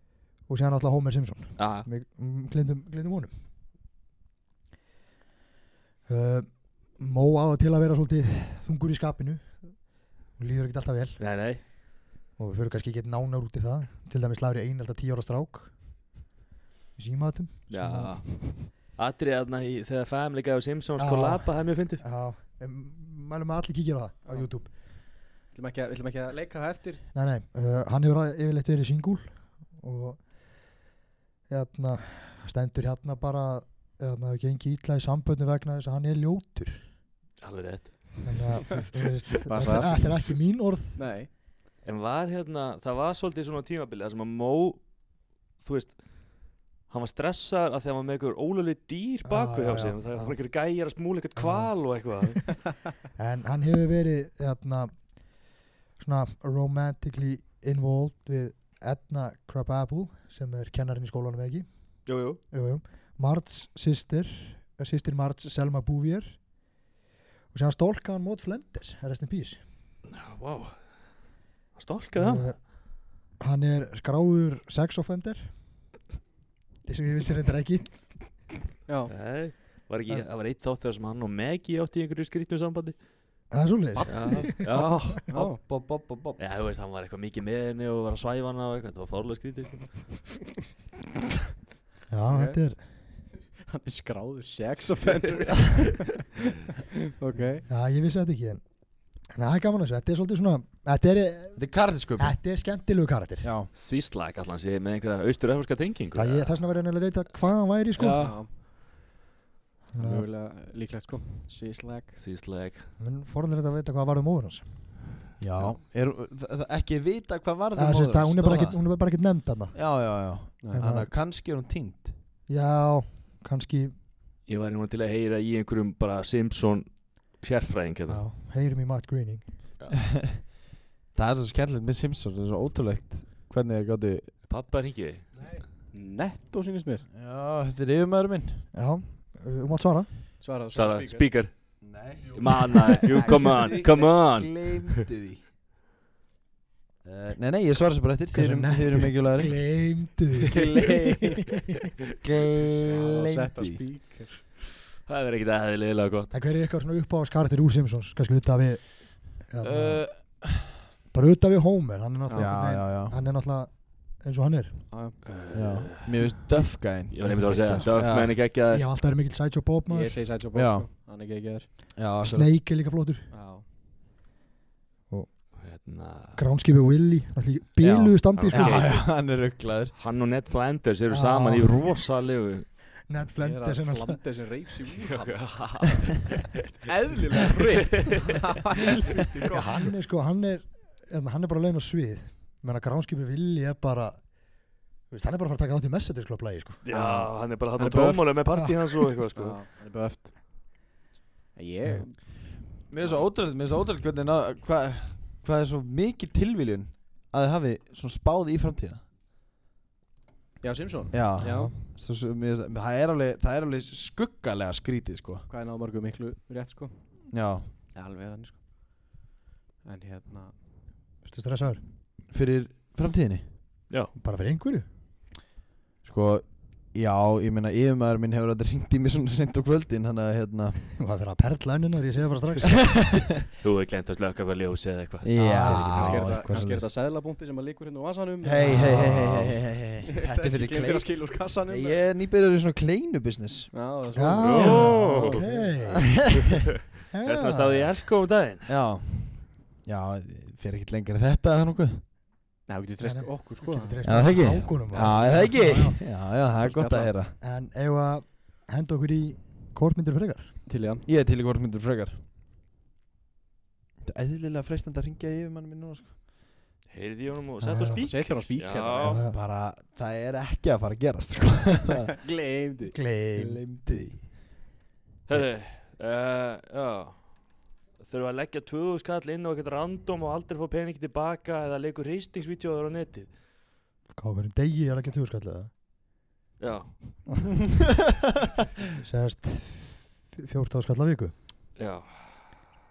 og séðan alltaf Homer Simpson Já, Mig- m- glindum, glindum honum uh, Mó áða til að vera svolítið þungur í skapinu og líður ekkert alltaf vel nei, nei og við fyrir kannski ekki nánar út í það til dæmis lafri einn alltaf tíu ára strák í símaðatum Já Atrið þarna í þegar Family Guy og Simpsons Já. kollaba, það er mjög fyndið já, em, mælum að allir kíkja á það á Já. YouTube Við ætlum ekki, að- við ætlum ekki að leika það eftir Nei, nei, uh, hann hefur að- yfirleitt verið singul og hérna, stendur hérna bara hérna, hefur gengið ítla í samböndu vegna þess að hann er ljótur Alveg rétt þannig að þú veist, þetta Passa. er- þetta er ekki mín orð Nei, En var hérna, það var svolítið svona tímabilið þar sem að Mó, þú veist hann var stressaður að því að hann var með einhver ólega dýr bakvið Já, á já, sig og já. það var einhver gæjar að smúla einhvern kval og eitthvað en hann hefur verið hérna, svona romantically involved við Edna Crabapple sem er kennarinn í skólanum eða ekki Jú, jú jú, jú. Marts sýstir sýstir Marts Selma Bouvier og sér hann stólka hann mót Flendes, rest in peace Já, vá wow. Stólkaði hann? Eh, Hann er skráður sex offender Þessum ég vissi reyndar ekki já Nei, var ekki, En- það var eitt þátt þegar sem hann og Maggie átti í einhverju skrýtnum sambandi Það er svoleiðis Já, já já. Bob, bob, bob, bob Já, þú veist, hann var eitthvað mikið með henni og var að svæfa hana og eitthvað, það var fórlega skrítið sko. Já, Ok. þetta er Hann er skráður sex offender Ok Já, ég vissi þetta ekki en En það er gaman að þessu, þetta er svolítið svona Þetta er, Þetta er karðisköp þetta er skemmtilegu karakter Já, Síslæk allan sé með einhverja austur-öfurska tengingu Það ég, þessna var ég nefnilega að leita hvað hann væri sko Já, Þannig að- mjögulega líklegt sko Síslag Síslæk Menn forðlega að veita hvað varðum móður hans já er, það, það- Ekki vita hvað um varði Það er sérst að hún er bara ekkert- hún er bara ekkert nefnd þarna Já, já, já Hérna- Þannig að kannski er hún týnd Já, kannski Ég var einhvern til að heyra í einhverjum bara Simpson sérfræðing já, hérna. Heyrum í Matt Greening Það er svo skemmtilegt með Simpsons Það er svo ótrúlegt Hvernig ég gátti Pappa ringiði Netto sínist mér Já, þetta er yfirmaður minn Já, uh, þú mátt svara Svaraðu Sara, speaker Nei Manna, you come on, come on Gleimdi því Uh, nei, nei, ég svara sér bara eftir Þið Hversu eru- nettur? þið eru mikilvægari Gleimdu því. Setta Gleimdi speaker Það er ekkert aðeinslega gott En hver er eitthvað svona uppáháskartir úr Simpsons? Kannski utan við hérna, Uh, Bara utan við Homer Hann Já, er náttúrulega já, einhvern já veginn- Hann er náttúrulega eins og hann er Já, mér finnst Duff gæinn Eh. Ég var einmitt að segja, Duff Já. menn ekki ekki að Ég hef alltaf verið mikill Sideshow Bob Ég maður segi Sideshow Bob Já. sko Hann er geggjaður Já, svo- Snake er líka flottur Já hérna, Gránskipi Willy Náttúrulega í bíluðu standi Já, já, sko. já, hann er rugglaður Hann og Ned Flanders eru Já. saman í rosalegu Ned Þegar Flanders er að náttúrulega- Flandes er reyfs í úr Eðlilega Já, hann er sko, hann er hérna, hann er bara laun á svið menna gránskipin vilji er bara þú veist, hann er bara að fara að taka átt í Mercedes Club lagi sko. Já, hann er bara Hann hann á er buff. trómálu með partí hans og eitthvað sko Hann er böft Ég Mér er svo ótrúlega, mér er svo ótrúlega hvernig ná- hvað hva er svo mikil tilviljun að þið hafi svona spáð í framtíða Já, Simpson Já, Já. Svo, svo, mér, finnst- það, er alveg, það er alveg skuggalega skrítið sko Hvað er náðmargu miklu rétt sko Já, Já, alveg þannig sko En hérna Ertu stressaður? fyrir framtíðinni bara fyrir einhverju Sko, já, ég meina yfirmaður minn hefur alltaf ringt í mig svona sent á kvöldin Þannig að hérna og það fyrir að perla önnunar, ég segi það bara strax Þú er glemt að slöka fyrir ljósi eða eitthvað Kannski er eitthvað þetta- kannski er svoleiðis. þetta sæðlabúnti sem að líkur hérna á vasanum Hei, hei, hei, hei, hei, hei, hei, hei Þetta er fyrir Ekki glemtir að kleinu skilja úr kassanum Ég er nýbyrður í svona kleinu business Já, það er já, svona Ó. ok Þess vegna stáði ég elko um daginn Já Já, fyrir ekkert lengra en þetta eða nokkuð Já, við getum treyst okkur sko Já, það ekki águnum, Já, er það ekki Já, já, það er gott að heyra en ef að henda okkur í kortmyndir frekar Til já Ég er til í hvort myndur frekar Þetta er eðlilega freistandi að ringja yfir mann minn núna sko. Heyrði ég honum og Já, sett á já. spík Settir hann á spík Já. hérna, Bara, það er ekki að fara að gerast sko. já. Gleymdi gleim Gleimdi því Herri, uh, já Þurfa að leggja 2000 skall inn á eitthvað random og aldrei fá peningi tilbaka eða leikur hristingsvídeóður á netið hvað verður degi er ekki að tjóðskalla Já, segast 14 skalla viku já